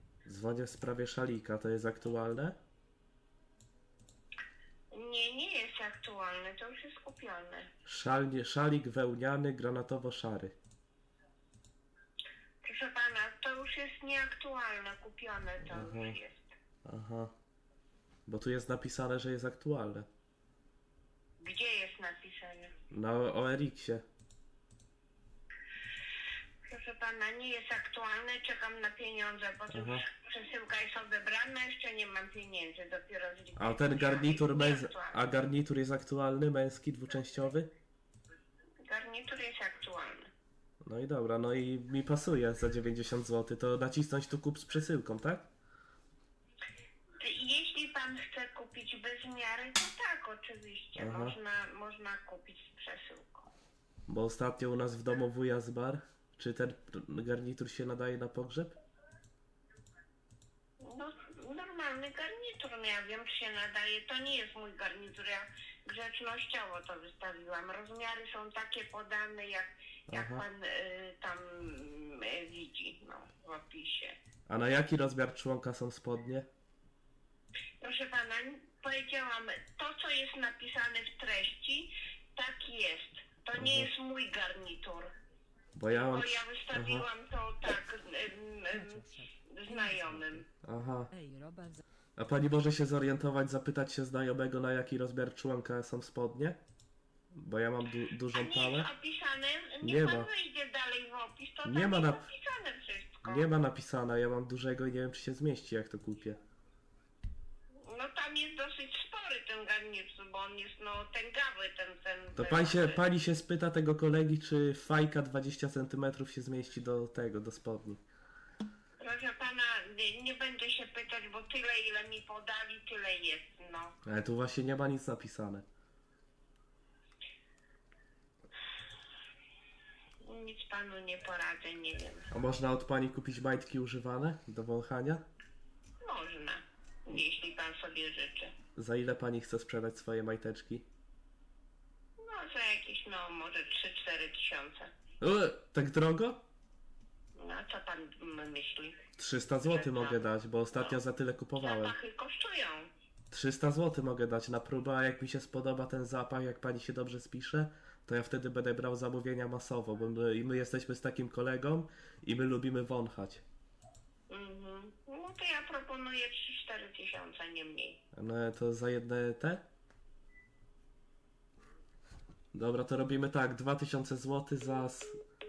Dzwonię w sprawie szalika, to jest aktualne? Nie, nie jest aktualny, to już jest kupione. Szalnie, szalik wełniany, granatowo-szary. Proszę pana, to już jest nieaktualne, kupione to Mhm. już jest. Aha. Bo tu jest napisane, że jest aktualne. Gdzie jest napisane? Na ORX-ie. Proszę pana, nie jest aktualne, czekam na pieniądze, bo to Aha. już przesyłka jest odebrana, jeszcze nie mam pieniędzy, dopiero z lipca. A ten garnitur męs... A garnitur jest aktualny, męski, dwuczęściowy? Garnitur jest aktualny. No i dobra, no i mi pasuje za 90 zł. To nacisnąć tu kup z przesyłką, tak? Jeśli pan chce kupić bez miary, to tak, oczywiście, Aha. można, można kupić z przesyłką. Bo ostatnio u nas w domu wuja z bar. Czy ten garnitur się nadaje na pogrzeb? No, normalny garnitur, ja wiem, czy się nadaje. To nie jest mój garnitur, ja grzecznościowo to wystawiłam. Rozmiary są takie podane, jak, jak Aha. pan y, tam y, widzi no, w opisie. A na jaki rozmiar członka są spodnie? Proszę pana, powiedziałam, to co jest napisane w treści, tak jest. To nie jest mój garnitur. Bo ja mam... Bo ja wystawiłam to tak ym, ym, znajomym. Aha. Ej, Roba, za- A pani może się zorientować, zapytać się znajomego, na jaki rozmiar członka są spodnie? Bo ja mam du A dużą nie jest opisane, Nie nie ma. pan wejdzie dalej w opis, to Nie tam ma jest opisane wszystko. Nie ma napisane, ja mam dużego i nie wiem, czy się zmieści, jak to kupię. Tam jest dosyć spory ten garnitur, bo on jest no tęgawy ten, ten To pan się, pani się spyta tego kolegi, czy fajka 20 cm się zmieści do tego, do spodni. Proszę pana, nie, nie będę się pytać, bo tyle ile mi podali, tyle jest, no. Ale tu właśnie nie ma nic napisane. Nic panu nie poradzę, nie wiem. A można od pani kupić majtki używane do wąchania? Jeśli pan sobie życzy. Za ile pani chce sprzedać swoje majteczki? No za jakieś, no może 3-4 tysiące. E, tak drogo? No co pan m- myśli? 300 zł mogę dać, bo ostatnio za tyle kupowałem. Zapachy kosztują. 300 zł mogę dać na próbę, a jak mi się spodoba ten zapach, jak pani się dobrze spisze, to ja wtedy będę brał zamówienia masowo, bo my, i my jesteśmy z takim kolegą i my lubimy wąchać. Mhm. No to ja proponuję 3-4 tysiące, nie mniej. No to za jedne te? Dobra, to robimy tak, 2000 zł za